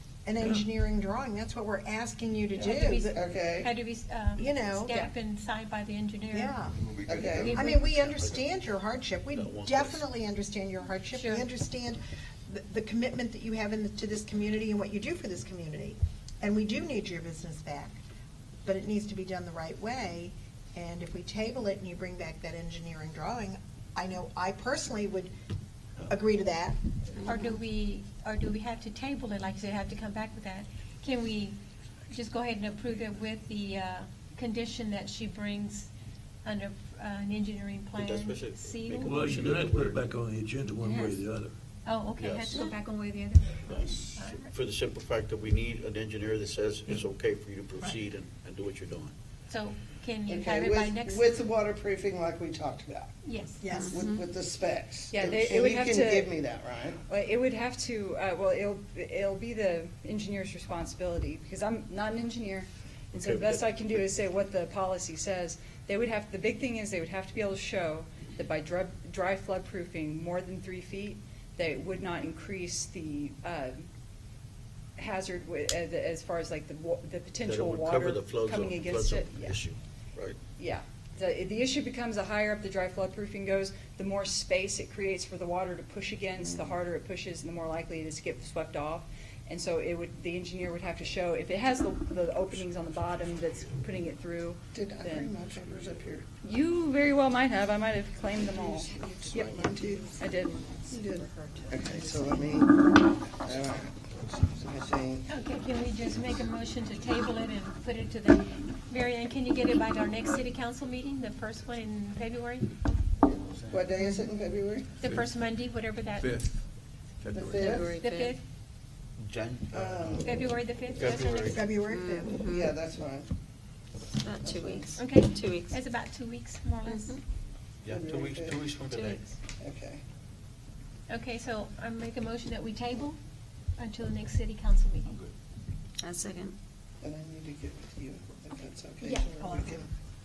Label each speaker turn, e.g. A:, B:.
A: an engineering drawing, that's what we're asking you to do. but-
B: Okay,
C: Had to be, um,
A: You know.
C: stamped and signed by the engineer.
A: Yeah.
B: okay.
A: I mean, we understand your hardship. We
D: That one place.
A: definitely understand your hardship. We
C: Sure.
A: understand the, the commitment that you have in, to this community and what you do for this community. And we do need your business back, but it needs to be done the right way. And if we table it and you bring back that engineering drawing, I know I personally would agree to that.
C: Or do we, or do we have to table it, like you said, have to come back with that? Can we just go ahead and approve it with the uh, condition that she brings under uh, an engineering
D: But
C: plan
D: that's what I said, make
C: sealed?
D: a-
E: Well, you do have to put it back on the agenda one way or
C: Yes.
E: the other.
C: Oh, okay, it has to go
D: Yes.
C: back on way the other.
D: For the simple fact that we need an engineer that says it's okay for you to proceed and, and do what you're doing.
C: So can you have
B: Okay,
C: it by
B: with,
C: next?
B: with the waterproofing like we talked about,
C: Yes.
A: Yes.
B: with, with the specs.
F: Yeah,
B: And-
F: they- it would have
B: And you
F: to-
B: can give me that, right?
F: Well, it would have to, uh, well, it'll, it'll be the engineer's responsibility, because I'm not an engineer. And so the
D: Okay.
F: best I can do is say what the policy says. They would have, the big thing is they would have to be able to show that by dry, dry flood proofing more than three feet, that it would not increase the, uh, hazard wi- uh, the- as far as like the wa, the
D: That it
F: potential
D: would
F: water
D: Cover the flood
F: coming
D: zone, flood
F: against it.
D: zone
F: Yeah.
D: issue, right?
F: Yeah, the, the issue becomes the higher up the dry flood proofing goes, the more space it creates for the water to push against,
B: Mm.
F: the harder it pushes, and the more likely it is to get swept off. And so it would, the engineer would have to show, if it has the, the openings on the bottom that's putting it through,
B: Did I bring
F: then,
B: my papers up here?
F: you very well might have, I might have claimed them all.
B: You just
F: Yep.
B: write mine too.
F: I did.
B: Okay, so let me, all right. So I think-
C: Okay, can we just make a motion to table it and put it to the, Mary Ann, can you get it by our next city council meeting, the first one in February?
B: What day is it in February?
C: The first Monday, whatever that.
B: The fifth?
C: The fifth,
D: Jan?
B: Um,
C: February the fifth? That's our next-
A: February fifth.
B: Yeah, that's fine.
G: About two weeks.
C: Okay.
G: Two weeks.
C: That's about two weeks, Mm-hmm. more or less.
D: Yeah, two weeks, two weeks from
G: Two
D: today.
G: weeks.
B: Okay.
C: Okay, so I make a motion that we table until the next city council meeting.
G: A second.
B: And I need to get with you, if that's okay.
C: Yeah.
B: so we can-